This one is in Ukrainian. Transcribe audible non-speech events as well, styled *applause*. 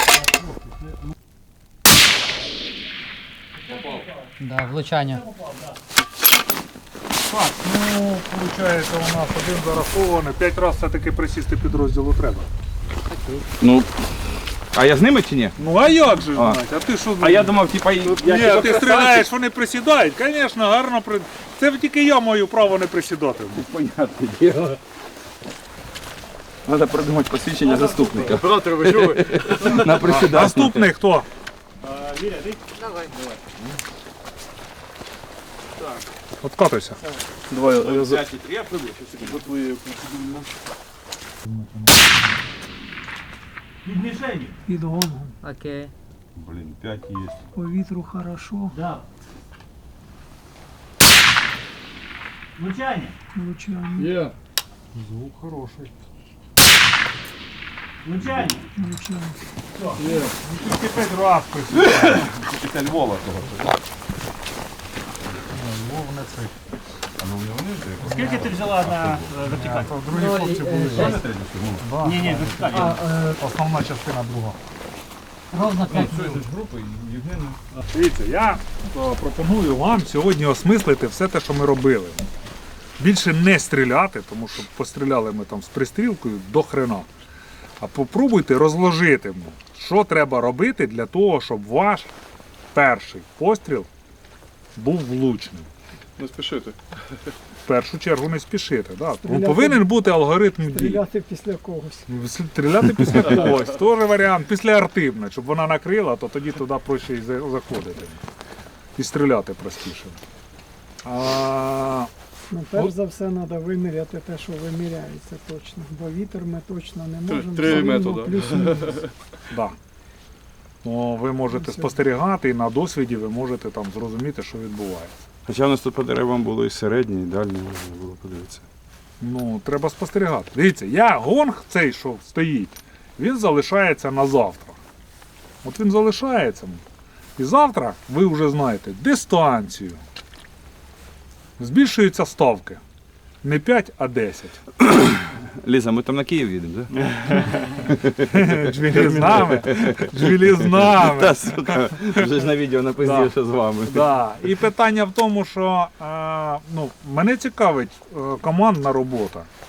Да, влучання. Так, ну, виходить, у нас один зарахований. П'ять разів все-таки присісти підрозділу треба. Ну. А я з ними чи ні? Ну а як же А. знати? А ти що А я думав, типа, я Ні, типа ти стріляєш, вони присідають. Звісно, гарно при. Це тільки я маю право не присідати. Понятне діло. Треба придумати посвідчення заступника. оператор ви чули? На присідання. Наступний хто? Віря, ти? Давай. Откатуйся. Давай, я твоєї Від. Під гонгом. Окей. Блін, 5 є. По вітру хорошо. Да. Влучання. Влучання. Є. Звук хороший. Влучання. Влучання. Тільки п'ять разів присідає. Це Львова того. Львов не цей. Скільки ти взяла на е, вертикаль? Другі хлопці е, були. Ні, ні, вертикаль. Е, Основна частина друга. ровно 5 минут. Дивіться, я пропоную вам сьогодні осмислити все те, що ми робили. Більше не стріляти, тому що постріляли ми там з пристрілкою до хрена. А попробуйте розложити, ну, що треба робити для того, щоб ваш перший постріл був влучним. Не спішити. В першу чергу не спішити. Да. Ну, Стріляти- повинен бути алгоритм дій. Стріляти після когось. Стріляти після *laughs* когось, теж варіант. Після артивна, щоб вона накрила, то тоді туди проще і за- заходити. І стріляти простіше. А, Ну, перш Ну. за все, треба виміряти те, що виміряється точно. Бо вітер ми точно не Три- можемо. три все рівно методи. Плюс-мінус. *laughs* да. Ну, ви можете спостерігати і на досвіді ви можете там зрозуміти, що відбувається. Хоча в нас тут по деревам було і середні, і дальні, можна було подивитися. Ну, треба спостерігати. Дивіться, я гонг цей, що стоїть, він залишається на завтра. От він залишається. І завтра ви вже знаєте дистанцію. Збільшуються ставки. Не 5, а 10. *coughs* Ліза, ми там на Київ їдемо, так? *laughs* Джвілі з нами. Джвілі з нами. Та сука, вже ж на відео напиздів, що з вами. Да. І питання в тому, що е, ну, мене цікавить е, командна робота.